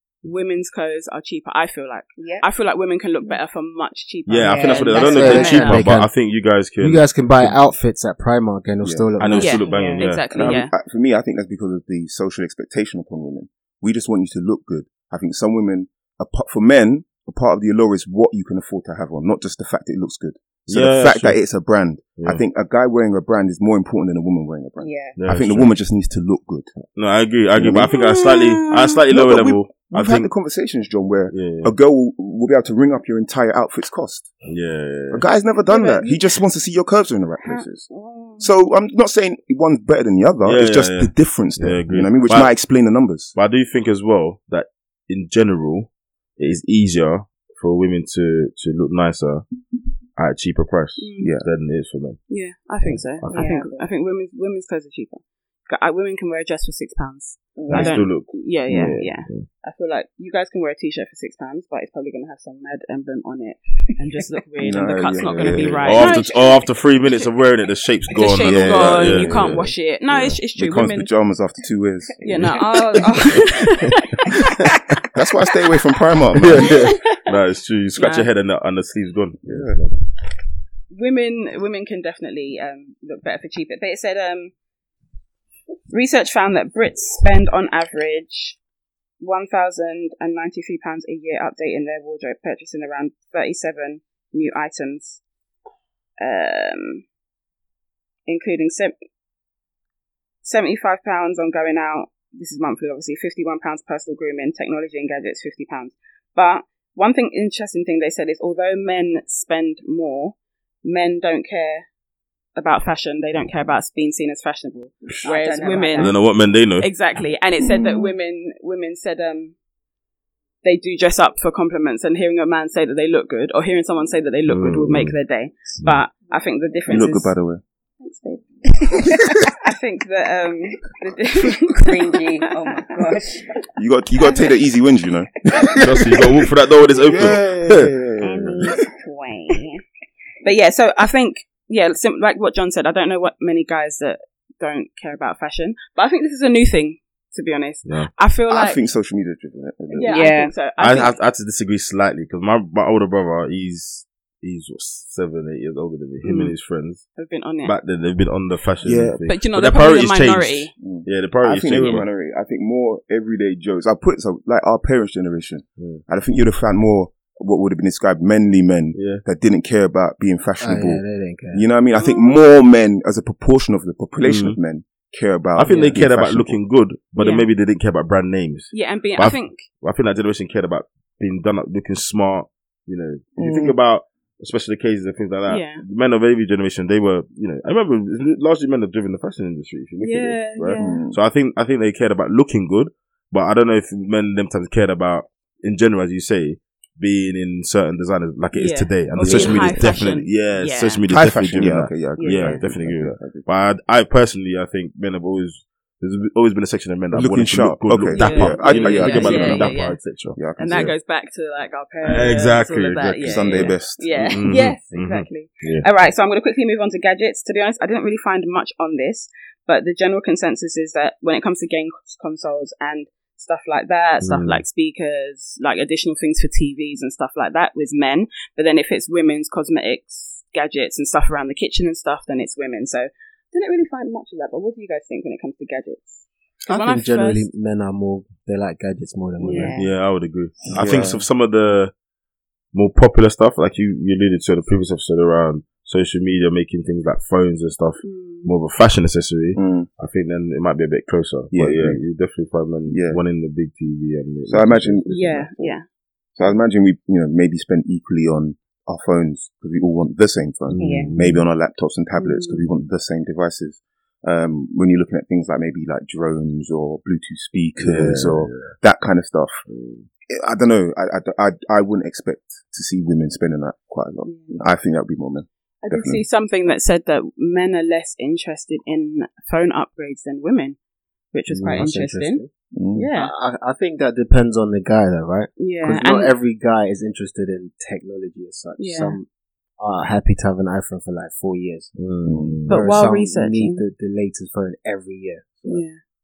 women's clothes are cheaper, I feel like. Yeah. I feel like women can look better for much cheaper. Yeah, I think that's what it, I Yeah, don't know that's if they're fair. cheaper, They but can. I think you guys can. you guys can buy outfits at Primark and it'll Yeah. still look. and it'll Yeah. still look banging. Yeah, Exactly, And I- yeah. I- for me, I think that's because of the social expectation upon women. We just want you to look good. I think some women, apart, for men, a part of the allure is what you can afford to have on, not just the fact it looks good. So Yeah, the fact sure. that it's a brand. Yeah. I think a guy wearing a brand is more important than a woman wearing a brand. Yeah. Yeah, I think the sure. woman just needs to look good. No, I agree. I agree, You know but I what think at a slightly, at a slightly No, lower but we- level. We've I had think- the conversations, John, where Yeah, yeah, a girl will, will be able to ring up your entire outfit's cost. yeah. A guy's never done Yeah, that. He just wants to see your curves in the right places. Oh. So I'm not saying one's better than the other. Yeah, it's yeah, just yeah. the difference there. Yeah, you agreed. know what I mean? Which But- might explain the numbers. But I do think as well that in general, it is easier for women to to look nicer at a cheaper price Mm. Yeah. than it is for men. Yeah, I think so. I Yeah. think I think women's women's clothes are cheaper. I, women can wear a dress for six pounds. I I don't- still look. Yeah, yeah, Yeah, yeah, I feel like you guys can wear a t-shirt for six pounds, but it's probably going to have some mad emblem on it and just look weird, and the No, cut's yeah, not going to yeah, be yeah. right. Or No, after, or after three minutes of wearing it, the shape's the gone. shape's yeah, gone. yeah, you yeah, can't yeah. wash it. No, it's it's true. Becomes Women, pajamas after two wears. yeah, no. I'll, I'll That's why I stay away from Primark. Yeah, Man. yeah. no, it's true. You scratch Nah. your head and the, and the sleeve's gone. women women can definitely um, look better for cheaper. But it said um, research found that Brits spend on average one thousand and ninety three pounds a year updating their wardrobe, purchasing around thirty seven new items, um, including seventy five pounds on going out. This is monthly, obviously. Fifty one pounds personal grooming, technology and gadgets, fifty pounds. But one thing interesting thing they said is although men spend more, men don't care about fashion. They don't care about being seen as fashionable. Whereas know about I women, don't know what men they know. exactly. And it said that Hmm. women, women said, um, they do dress up for compliments, and hearing a man say that they look good, or hearing someone say that they look good, will make Hmm. their day. But I think the You difference look good, is. by the way. Thanks, babe. I think that um, the Cringy. difference. Oh my gosh. You got you got to take the easy wins, you know. Trust me, you got to walk through that door when it's open. Emmy's way. But yeah, so I think yeah, sim- like what John said, I don't know what many guys that don't care about fashion, but I think this is a new thing. To be honest, Yeah. I feel like I think social media is driven. it a little yeah, I Yeah. think so. I I, think, have, I have to disagree slightly because my, my older brother, he's he's what, seven, eight years older than me. Him Mm. and his friends I've been on it, back then they've been on the fashion. Yeah. thing. but you know, But their they're probably the priorities changed. minority. bit. yeah, the I priorities think they were changed. minority. I think more everyday Joes. I put so like our parents' generation. Mm. And I think you'd have found more what would have been described manly men Yeah, that didn't care about being Oh, yeah, fashionable. they didn't care. You know what I mean? I think more men, as a proportion of the population Mm. of men, care about. I think they being cared about fashionable. looking good, but then Yeah. maybe they didn't care about brand names. Yeah, and being, But I I've- think I think that generation cared about being done up, looking smart. You know, if you think about especially the cases and things like that, Mm. Yeah. the men of every generation, they were, you know, I remember largely men have driven the fashion industry. If you look Yeah, at it, right? yeah. Mm. So I think I think they cared about looking good, but I don't know if men them times cared about in general, as you say, being in certain designers like it is Yeah. today. And Or the social being media high is definitely fashion. yeah, Yeah. social media High is definitely fashion. doing Yeah, that. okay, yeah, I agree, Yeah, I agree, definitely agree with I agree. But I, I personally, I think men have always there's always been a section of men that Looking wanted sharp. to look good, look Okay. dapper. Yeah. I- you know, yeah, think yeah, about yeah, looking yeah, dapper, yeah. etc. Yeah, I can and see that it. goes back to like our parents, Exactly, all of that. exactly. Yeah, Sunday yeah. best. Yeah. Mhm. Yes. Mhm. Exactly. Yeah. All right. So I'm going to quickly move on to gadgets. To be honest, I didn't really find much on this, but the general consensus is that when it comes to game cons- consoles and stuff like that, stuff Mm. like speakers, like additional things for TVs and stuff like that, with men. But then if it's women's cosmetics, gadgets, and stuff around the kitchen and stuff, then it's women. So didn't really find much of that. But what do you guys think when it comes to gadgets? 'Cause when I think generally first- men are more they like gadgets more than women. Yeah. Yeah, I would agree. I Yeah. think some some of the more popular stuff, like you, you alluded to in the previous episode around social media, making things like phones and stuff Mm. more of a fashion accessory. Mm. I think then it might be a bit closer. Yeah, but yeah, agreed. you definitely find men Yeah. wanting the big TV and So I imagine- Yeah. Yeah. So I imagine we, you know, maybe spend equally on our phones because we all want the same phone. Mm. Yeah. Maybe on our laptops and tablets because we want the same devices. Um, when you're looking at things like maybe like drones or Bluetooth speakers or that kind of stuff, I don't know. I, I, I, I wouldn't expect to see women spending that quite a lot. I think that would be more men. I did see Definitely. something that said that men are less interested in phone upgrades than women, which was quite That's interesting. Mm. Yeah, I, I think that depends on the guy, though, right? yeah, Because and not every guy is interested in technology as such. Yeah. Some are happy to have an iPhone for like four years, Mm. whereas But while some need researching- the, the latest phone every year. yeah.